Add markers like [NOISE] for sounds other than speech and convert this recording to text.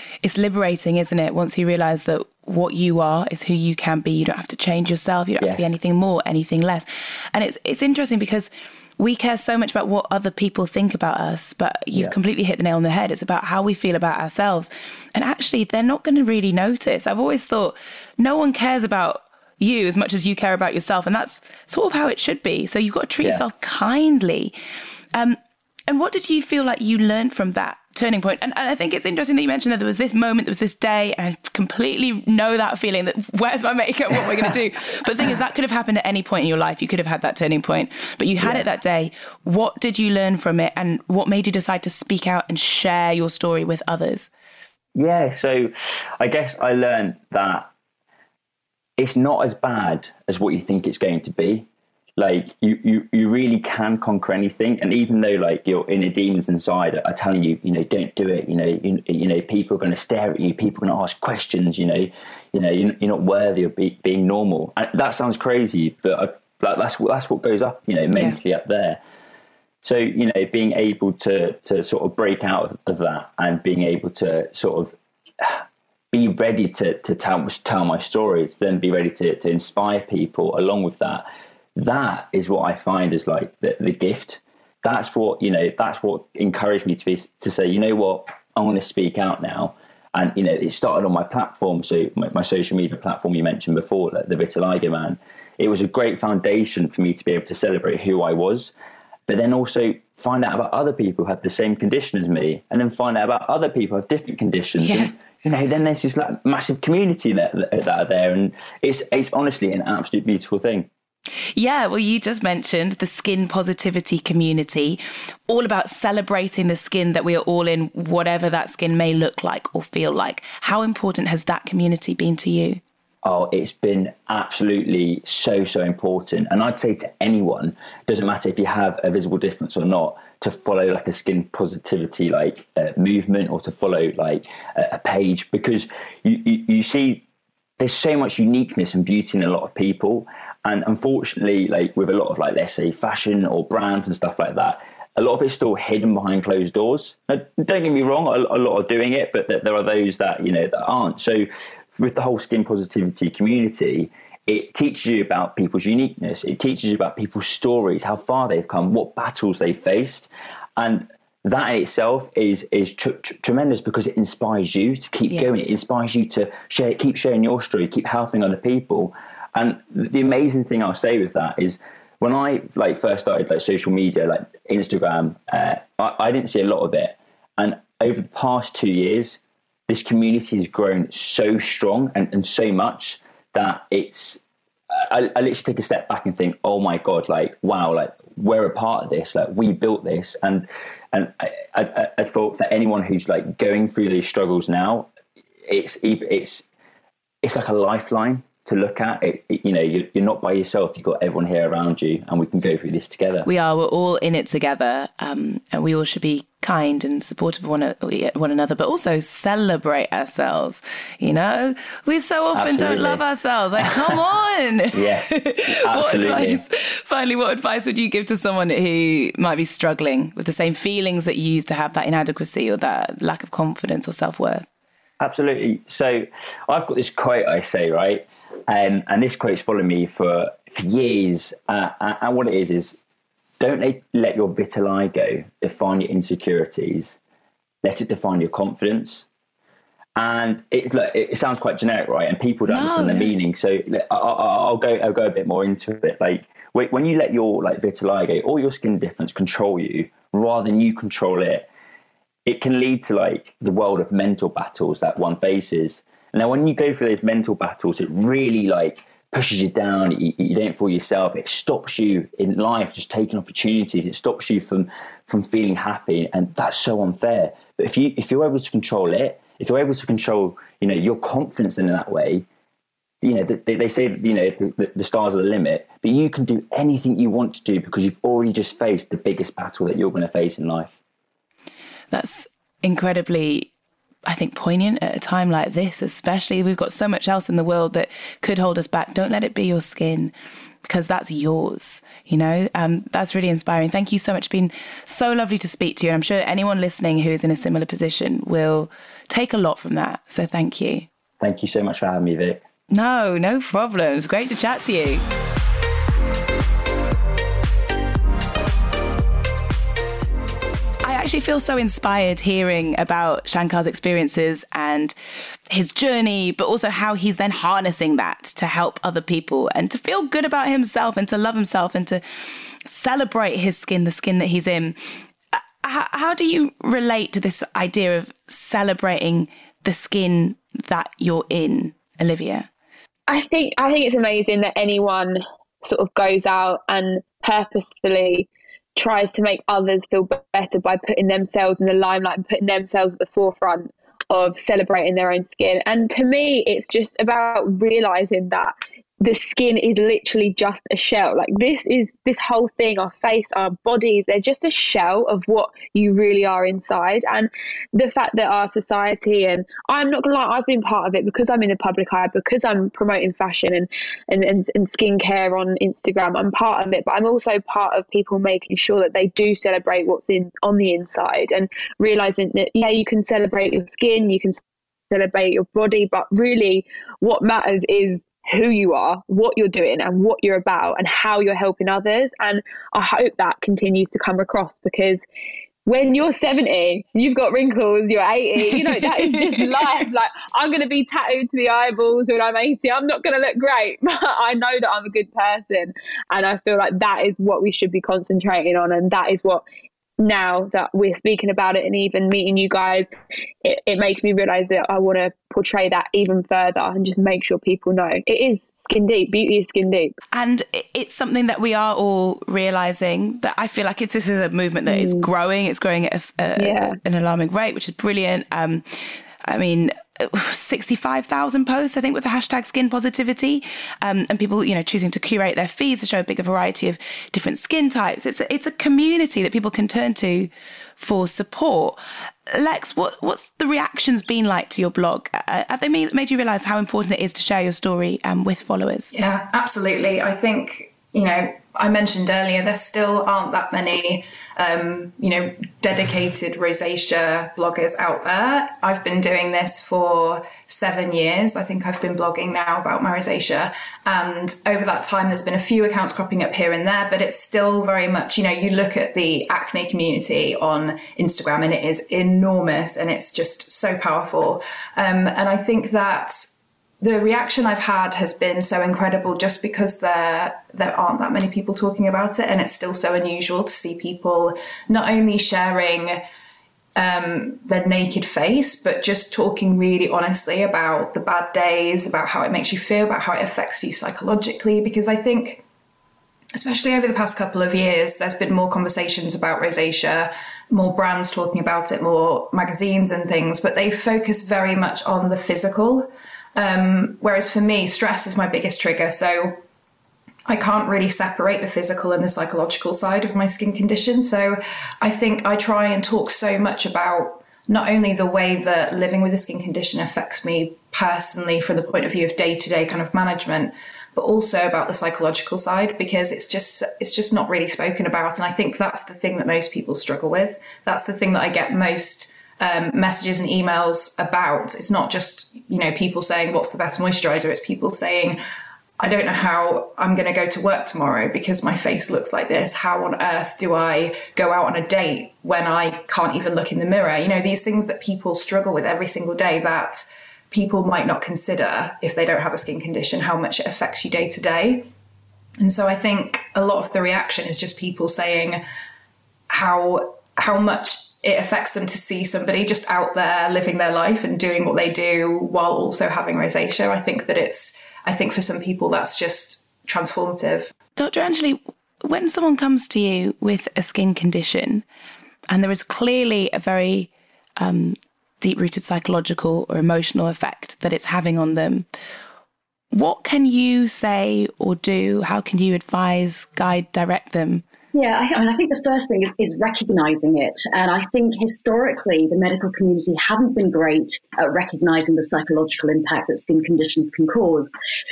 It's liberating, isn't it? Once you realize that what you are is who you can be. You don't have to change yourself. You don't yes. have to be anything more, anything less. And it's it's interesting because we care so much about what other people think about us, but you've yeah. completely hit the nail on the head. It's about how we feel about ourselves. And actually, they're not going to really notice. I've always thought no one cares about you as much as you care about yourself. And that's sort of how it should be. So you've got to treat yeah. yourself kindly. Um, and what did you feel like you learned from that turning point. And, and I think it's interesting that you mentioned that there was this moment, there was this day, and I completely know that feeling that [LAUGHS] where's my makeup? What am I going to do? [LAUGHS] but the thing is, that could have happened at any point in your life. You could have had that turning point, but you had yeah. it that day. What did you learn from it? And what made you decide to speak out and share your story with others? Yeah, so I guess I learned that it's not as bad as what you think it's going to be like you, you you really can conquer anything. And even though like your inner demons inside are, telling you you know don't do it you know you, you know people are going to stare at you people are going to ask questions you know you know you're, you're not worthy of be, being normal. And that sounds crazy but I, like that's what that's what goes up you know mentally yeah. up there. So you know being able to to sort of break out of that and being able to sort of [SIGHS] be ready to to tell tell my story to then be ready to to inspire people along with that that is what I find is like the, the gift. That's what you know. That's what encouraged me to be to say, you know what, I want to speak out now. And you know, it started on my platform, so my, my social media platform you mentioned before, like the Vitiligo Man. It was a great foundation for me to be able to celebrate who I was, but then also find out about other people who had the same condition as me, and then find out about other people who have different conditions. Yeah. And, you know, then there's this like massive community that, that are there, and it's it's honestly an absolute beautiful thing. Yeah, well, you just mentioned the skin positivity community, all about celebrating the skin that we are all in, whatever that skin may look like or feel like. How important has that community been to you? Oh, it's been absolutely so, so important. And I'd say to anyone, doesn't matter if you have a visible difference or not, to follow like a skin positivity like uh, movement or to follow like a, a page because you, you, you see there's so much uniqueness and beauty in a lot of people and unfortunately, like with a lot of like let's say fashion or brands and stuff like that, a lot of it's still hidden behind closed doors. Now, don't get me wrong, a, a lot are doing it, but there are those that you know that aren't. So with the whole skin positivity community, it teaches you about people's uniqueness. It teaches you about people's stories, how far they've come, what battles they've faced, and that in itself is is tr- tr- tremendous because it inspires you to keep yeah. going. It inspires you to share, keep sharing your story, keep helping other people. And the amazing thing I'll say with that is when I like first started like social media, like Instagram, uh, I, I didn't see a lot of it. And over the past two years, this community has grown so strong and, and so much that it's I, I, literally take a step back and think, oh my god, like wow, like we're a part of this, like we built this, and and I, I, I thought for anyone who's like going through these struggles now, it's it's it's like a lifeline to look at. It, it, you know, you're, you're, not by yourself. You've got everyone here around you, and we can go through this together. We are. We're all in it together, um, and we all should be kind and supportive of one, one another, but also celebrate ourselves. You know, we so often absolutely. don't love ourselves. Like, come [LAUGHS] on. yes, [LAUGHS] absolutely. what advice, finally, what advice would you give to someone who might be struggling with the same feelings that you used to have that inadequacy or that lack of confidence or self worth? Absolutely. So I've got this quote I say, right? Um, and this quote's followed me for, for years. Uh, and what it is is don't let your vitiligo define your insecurities. Let it define your confidence. And it's look, it sounds quite generic, right? And people don't no. understand the meaning. So I'll go, I'll go a bit more into it. Like when you let your like vitiligo or your skin difference control you rather than you control it, it can lead to like the world of mental battles that one faces. Now, when you go through those mental battles, it really like pushes you down. You, you, don't feel yourself. It stops you in life, just taking opportunities. It stops you from from feeling happy, and that's so unfair. But if you if you're able to control it, if you're able to control, you know, your confidence in that way, you know, they, they say you know the, the stars are the limit, but you can do anything you want to do because you've already just faced the biggest battle that you're going to face in life. That's incredibly I think, poignant at a time like this, especially. We've got so much else in the world that could hold us back. Don't let it be your skin because that's yours, you know? Um, that's really inspiring. Thank you so much. It's been so lovely to speak to you. And I'm sure anyone listening who is in a similar position will take a lot from that. So thank you. Thank you so much for having me, Vic. No, no problems. Great to chat to you. Actually feel so inspired hearing about Shankar's experiences and his journey, but also how he's then harnessing that to help other people and to feel good about himself and to love himself and to celebrate his skin, the skin that he's in. Uh, how, how do you relate to this idea of celebrating the skin that you're in, Olivia? I think I think it's amazing that anyone sort of goes out and purposefully tries to make others feel better by putting themselves in the limelight and putting themselves at the forefront of celebrating their own skin. And to me, it's just about realizing that the skin is literally just a shell. Like this is this whole thing, our face, our bodies, they're just a shell of what you really are inside. And the fact that our society and I'm not gonna lie, I've been part of it because I'm in the public eye, because I'm promoting fashion and and, and, and skincare on Instagram. I'm part of it, but I'm also part of people making sure that they do celebrate what's in on the inside and realizing that yeah, you can celebrate your skin, you can celebrate your body, but really what matters is who you are, what you're doing, and what you're about, and how you're helping others. And I hope that continues to come across because when you're 70, you've got wrinkles, you're 80, you know, that is just [LAUGHS] life. Like, I'm going to be tattooed to the eyeballs when I'm 80. I'm not going to look great, [LAUGHS] but I know that I'm a good person. And I feel like that is what we should be concentrating on. And that is what now that we're speaking about it and even meeting you guys, it, it makes me realize that I want to portray that even further and just make sure people know it is skin deep. Beauty is skin deep. And it's something that we are all realizing that I feel like this is a movement that mm. is growing. It's growing at a, a, yeah. an alarming rate, which is brilliant. Um, I mean, 65,000 posts, I think, with the hashtag skin positivity, um, and people, you know, choosing to curate their feeds to show a bigger variety of different skin types. It's a, it's a community that people can turn to for support. Lex, what, what's the reactions been like to your blog? Uh, have they made, made you realise how important it is to share your story um, with followers? Yeah, absolutely. I think, you know, I mentioned earlier, there still aren't that many um, you know, dedicated rosacea bloggers out there. I've been doing this for seven years. I think I've been blogging now about my rosacea. And over that time, there's been a few accounts cropping up here and there, but it's still very much, you know, you look at the acne community on Instagram and it is enormous and it's just so powerful. Um, and I think that the reaction I've had has been so incredible just because there there aren't that many people talking about it and it's still so unusual to see people not only sharing um, their naked face but just talking really honestly about the bad days about how it makes you feel about how it affects you psychologically because I think especially over the past couple of years there's been more conversations about rosacea more brands talking about it more magazines and things but they focus very much on the physical um, whereas for me, stress is my biggest trigger. So I can't really separate the physical and the psychological side of my skin condition. So I think I try and talk so much about not only the way that living with a skin condition affects me personally from the point of view of day to day kind of management, but also about the psychological side because it's just it's just not really spoken about. And I think that's the thing that most people struggle with. That's the thing that I get most um, messages and emails about. It's not just you know people saying what's the best moisturizer. It's people saying I don't know how I'm going to go to work tomorrow because my face looks like this. How on earth do I go out on a date when I can't even look in the mirror? You know these things that people struggle with every single day that people might not consider if they don't have a skin condition how much it affects you day to day. And so I think a lot of the reaction is just people saying how how much it affects them to see somebody just out there living their life and doing what they do while also having rosacea. I think that it's, I think for some people that's just transformative. Dr. Anjali, when someone comes to you with a skin condition and there is clearly a very um, deep rooted psychological or emotional effect that it's having on them, what can you say or do? How can you advise, guide, direct them yeah, I, I, mean, I think the first thing is, is recognizing it. And I think historically, the medical community haven't been great at recognizing the psychological impact that skin conditions can cause.